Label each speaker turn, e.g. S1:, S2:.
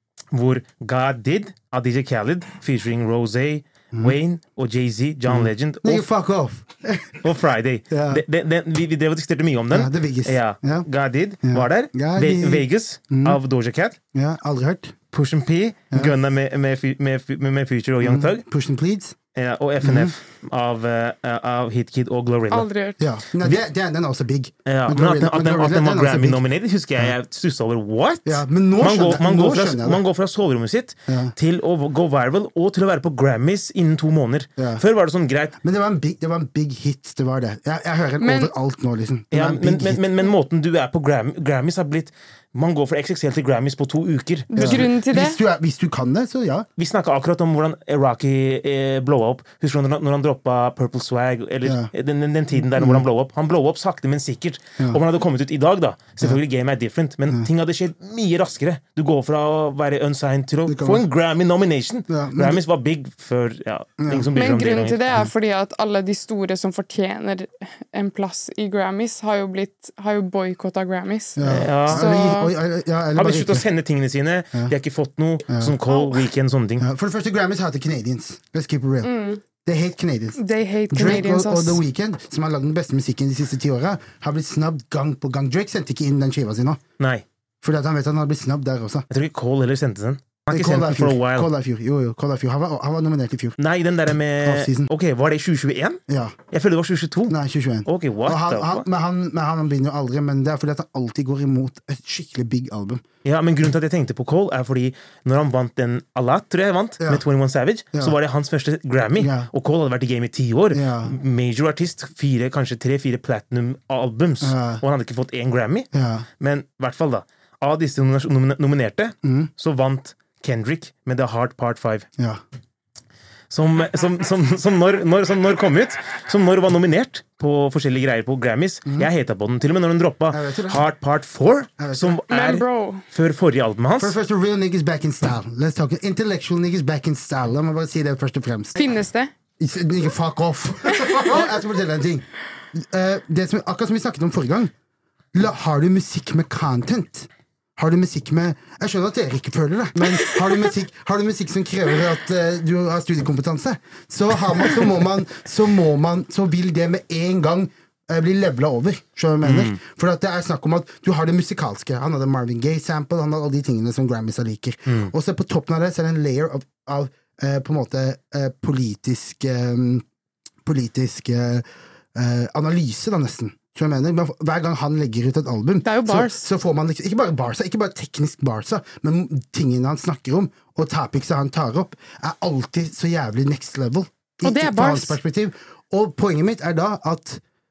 S1: hvor God Did av DJ Khaled featuring Rosé,
S2: Mm-hmm.
S1: Wayne og Jay-Z, John Legend og
S2: Nigga, fuck off!
S1: og Friday.
S2: Mm-hmm. Ja.
S1: Det- det- det- vi, vi drev og diskuterte mye om den.
S2: Ja, The Biggest.
S1: Ja.
S2: Ja.
S1: Gadid var der.
S2: Ja, Mm-hmm.
S1: Ve
S2: de-
S1: Vegas av Doja Cat.
S2: ja, aldri hørt.
S1: Push and P. Gunna med, med, Fu- med, Fu- med, med Future og Young Thug.
S2: Push and pleads.
S1: Ja, og FNF
S2: Mm-hmm.
S1: av, eh, av Hit Kid og Glorilla.
S3: Aldri hørt.
S2: Ja. Nei, det, det, den er også big.
S1: Ja,
S2: Men
S1: men at den,
S2: Gorilla-
S1: at
S2: men
S1: den, at
S2: Gorilla,
S1: den var
S2: er også big.
S1: Grammy-nominert, husker jeg jeg stussa over. What?!
S2: Ja, men nå
S1: man,
S2: skjønner
S1: går,
S2: jeg-
S1: man,
S2: nå
S1: går fra,
S2: skjønner jeg det.
S1: man går fra soverommet sitt
S2: Ja.
S1: til å gå viral og til å være på Grammys innen to måneder.
S2: Ja.
S1: Før var det sånn greit.
S2: Men det var en big, det var en big hit, det var det. Jeg, jeg hører den
S3: Men-
S2: overalt nå, liksom. Det
S1: Ja,
S2: var en big
S1: men, men,
S2: hit.
S1: men, men måten du er på Gram Grammys, har blitt Man går fra XXL til Grammys på to uker.
S3: Grunnen til det
S2: hvis, du er, hvis du kan det, så ja.
S1: Vi snakka akkurat om hvordan Rocky eh, blowa opp. Husker du når, han- når han droppa Purple Swag? Eller
S2: Ja. Mm.
S1: den, den, den tiden der hvor han blowa opp. Han blowa opp sakte, men sikkert. Om han hadde kommet ut i dag, da. Selvfølgelig, game er different, men ting hadde skjedd mye raskere. Du går fra å være unsigned til å
S2: kan
S1: få en Grammy nomination.
S2: Ja, men-
S1: Grammys var big før ja, ingen som bryr seg
S3: Men
S1: om
S3: grunnen til det
S1: det.
S3: er fordi at alle de store som fortjener en plass i Grammys, har jo blitt Har jo boikotta Grammys.
S1: lenger. Ja.
S3: Så-
S2: Eller- oi, oi, ja, eller
S1: Han
S2: bare
S1: Ah. har sluttet å
S2: ikke.
S1: sende tingene sine. De har ikke fått noe. Som Cole, Weekend, sånne ting.
S2: Ja, For det første, Grammys hater Canadians. Let's keep it real. They hate Canadians.
S3: They hate
S2: Drake og,
S3: Mm. Canadians,
S2: og
S3: ass.
S2: The Weeknd, som har lagd den beste musikken de siste ti åra, har blitt snubbed gang på gang. Drake sendte ikke inn den skiva si nå,
S1: Nei.
S2: fordi at han vet at han har blitt snubbed der også.
S1: Jeg tror ikke Cole heller sendte den. Han har ikke
S2: Call
S1: sendt
S2: er
S1: den for a
S2: fjor.
S1: while.
S2: Call er fjor. Jo, jo, Call er fjor. Han var, han var nominert i fjor.
S1: Nei, den derre
S2: Offseason.
S1: med Ok, var det 2021?
S2: Ja.
S1: Jeg føler det var 2022.
S2: Nei, 2021.
S1: Ok, what
S2: Og han,
S1: the
S2: han,
S1: fuck?
S2: men han, men han begynner jo aldri, men det er fordi at han alltid går imot et skikkelig big album.
S1: Ja, men grunnen til at jeg tenkte på Cole, er fordi når han vant den Alat, tror jeg han vant,
S2: Ja.
S1: med 21 Savage,
S2: Ja.
S1: så var det hans første Grammy.
S2: Ja.
S1: Og Cole hadde vært i game i ti år.
S2: Ja.
S1: Major artist. Fire, kanskje tre-fire platinum albums.
S2: Ja.
S1: Og han hadde ikke fått én Grammy.
S2: Ja.
S1: Men i hvert fall, da. Av disse nomina- nomina- nominerte,
S2: Mm.
S1: så vant Kendrick med The Heart Part 5.
S2: ja.
S1: Som, som, som, som, når, når, som når kom ut. Som når var nominert på forskjellige greier på Grammys. Jeg heta på den, til og med når den droppa
S2: Mhm. Jeg vet jo det.
S1: Heart Part 4,
S2: vet jo
S1: som
S3: Men
S1: er
S3: bro,
S1: før forrige albumet
S2: For det
S1: hans.
S2: første, real niggas back in style. Let's talk Intellectual niggas back in style. La meg bare si det først og fremst.
S3: finnes det?
S2: Nigga, fuck off. Jeg skal fortelle deg en ting. Eh, Det som, akkurat som vi snakket om forrige gang, la, har du musikk med content? Har du musikk med Jeg skjønner at dere ikke føler det, men har du musikk, har du musikk som krever at eh, du har studiekompetanse, så, har man, så må man Så må man Så vil det med en gang eh, bli levela over. Skjønner du hva jeg mener? For at det er snakk om at du har det musikalske. Han hadde Marvin Gaye-sample, han hadde alle de tingene som Grammysa liker. Og så på toppen av det så er det en layer av, av eh, på en måte eh, politisk eh, politisk eh, eh, analyse, da, nesten. Tror jeg mener. Men Hver gang han legger ut et album,
S3: Det er jo bars.
S2: Så, så får man liksom, ikke bare barsa, ikke bare teknisk barsa, men tingene han snakker om, og topicsa han tar opp, er alltid så jævlig next level.
S3: Og det er
S2: Fra hans
S3: bars.
S2: perspektiv. Og poenget mitt er da at